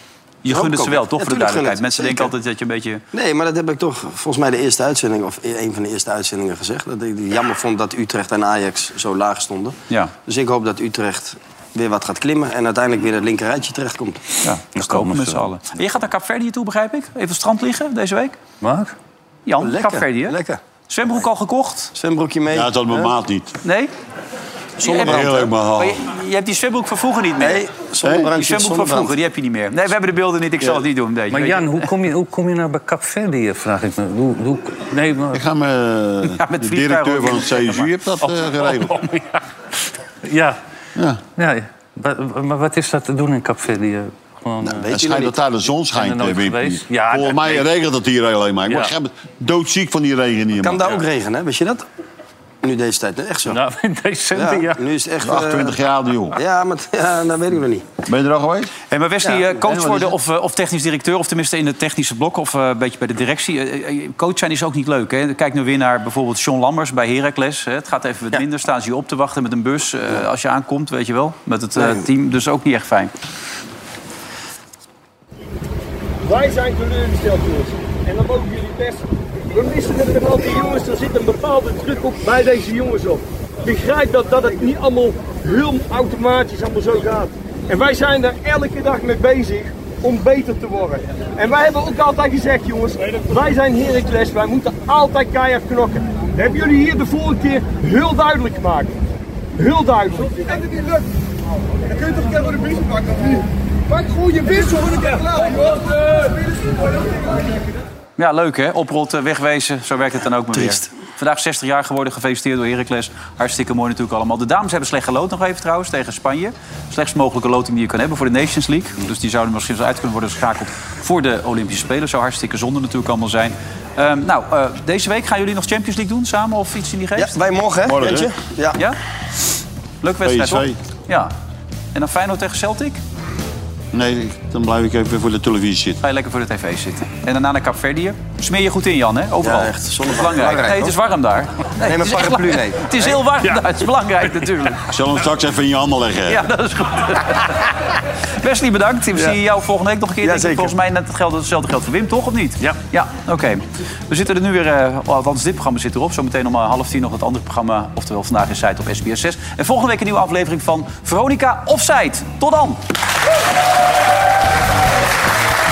Je Hoop gunt het ik ze ook. wel, toch? voor de Ja, tuurlijk gun ik duidelijkheid. het. Mensen denken Zeker. altijd dat je een beetje... Nee, maar dat heb ik toch volgens mij de eerste uitzending... of een van de eerste uitzendingen gezegd. Dat ik het jammer vond dat Utrecht en Ajax zo laag stonden. Ja. Dus ik hoop dat Utrecht weer wat gaat klimmen... en uiteindelijk weer in het linkerrijtje terechtkomt. Ja, dat komen met z'n allen. En je gaat naar Kaapverdië toe, begrijp ik? Even op het strand liggen deze week? Wat? Jan, Lekker, Kaapverdië. Lekker. Zwembroek al gekocht? Zwembroekje mee. Ja, dat mijn maat niet. Nee? Zonnebrand, hè? Heerlijk, maar half. Maar je, je hebt die zwembroek van vroeger niet meer. Nee, zonnebrandje, Die zwembroek van zonnebrand. vroeger, die heb je niet meer. Nee, we hebben de beelden niet. Ik zal Ja. het niet doen. Nee, Maar weet Jan, je. hoe kom je, hoe kom je nou bij Capverdi, vraag ik me. Hoe, hoe, nee, maar... Ik ga me... Ja, met Oh. de directeur van het CSU heeft dat eh, geregeld. ja. Ja. Wa- wa- Maar wat is dat te doen in Capverdi? Gewoon, eh, Het schijnt dat daar de zon er schijnt, nooit eh, Wim. geweest? Ja, Volgens dat- mij nee. regent het hier alleen maar. Ik word Ja. gem- doodziek van die regen hier. Kan man. daar ook regenen, hè? weet je dat? Nu deze tijd, echt zo. Nou, in december, ja. Nu is het echt... eh, 28 graden, joh. Ja, maar t- ja, dat weet ik nog niet. Ben je er al geweest? Hey, maar Wesley, Ja, eh, coach nee, wat worden is of, eh, of technisch directeur... of tenminste in het technische blok of eh, een beetje bij de directie. Eh, eh, Coach zijn is ook niet leuk. Hè? Kijk nu weer naar bijvoorbeeld Sean Lammers bij Heracles. Hè? Het gaat even wat minder. Staan ze je op te wachten met een bus eh, als je aankomt, weet je wel. Met het eh, Nee. team, dus ook niet echt fijn. Wij zijn teleurgesteld, jongens. En dan mogen jullie best. We missen het met al die jongens. Er zit een bepaalde druk op bij deze jongens op. Begrijp dat, dat het niet allemaal heel automatisch allemaal zo gaat. En wij zijn daar elke dag mee bezig om beter te worden. En wij hebben ook altijd gezegd, jongens, wij zijn Heracles, wij moeten altijd keihard knokken. Dat hebben jullie hier de vorige keer heel duidelijk gemaakt. Heel duidelijk. En het niet lukt. Dan kun je toch een keer voor de brief pakken, of niet? Pak gewoon je wissel, want ik ben klaar, joh. Ja, leuk hè? Oprotten, wegwezen. Zo werkt het dan ook maar weer. Vandaag 60 jaar geworden, gefeliciteerd door Heracles. Hartstikke mooi natuurlijk allemaal. De dames hebben slecht geloot nog even trouwens tegen Spanje. Slechtst mogelijke loting die je kan hebben voor de Nations League. Dus die zouden misschien zo uit kunnen worden geschakeld voor de Olympische Spelen. Zou hartstikke zonde natuurlijk allemaal zijn. Ehm, nou, eh, deze week gaan jullie nog Champions League doen samen of iets in die geest? Ja, wij morgen, hè? Morgen, Jantje? Ja. ja? Leuk wedstrijd, PSV. toch? Ja. En dan Feyenoord tegen Celtic? Nee, ik- dan blijf ik even voor de televisie zitten. Ga je lekker voor de tv zitten. En daarna naar Capverdië. Smeer je goed in, Jan, hè? Overal. Ja, echt. Zonnebrand. Belangrijk. Belangrijk, Nee, het is hoor. warm daar. Neem een het is echt paraplu wa- mee. Het is heel warm daar. Het is belangrijk natuurlijk. Ik zal hem straks even in je handen leggen. Ja, dat is goed. Wesley, bedankt. Ik zie jou volgende week nog een keer. denk ik. Volgens mij net het geld, hetzelfde geldt voor Wim, toch? Of niet? Ja. Ja, oké. We zitten er nu weer... eh, althans, dit programma zit erop. Zometeen om eh, half tien nog het andere programma. Oftewel, vandaag is Site op SBS6. En volgende week een nieuwe aflevering van Veronica Offside. Tot dan!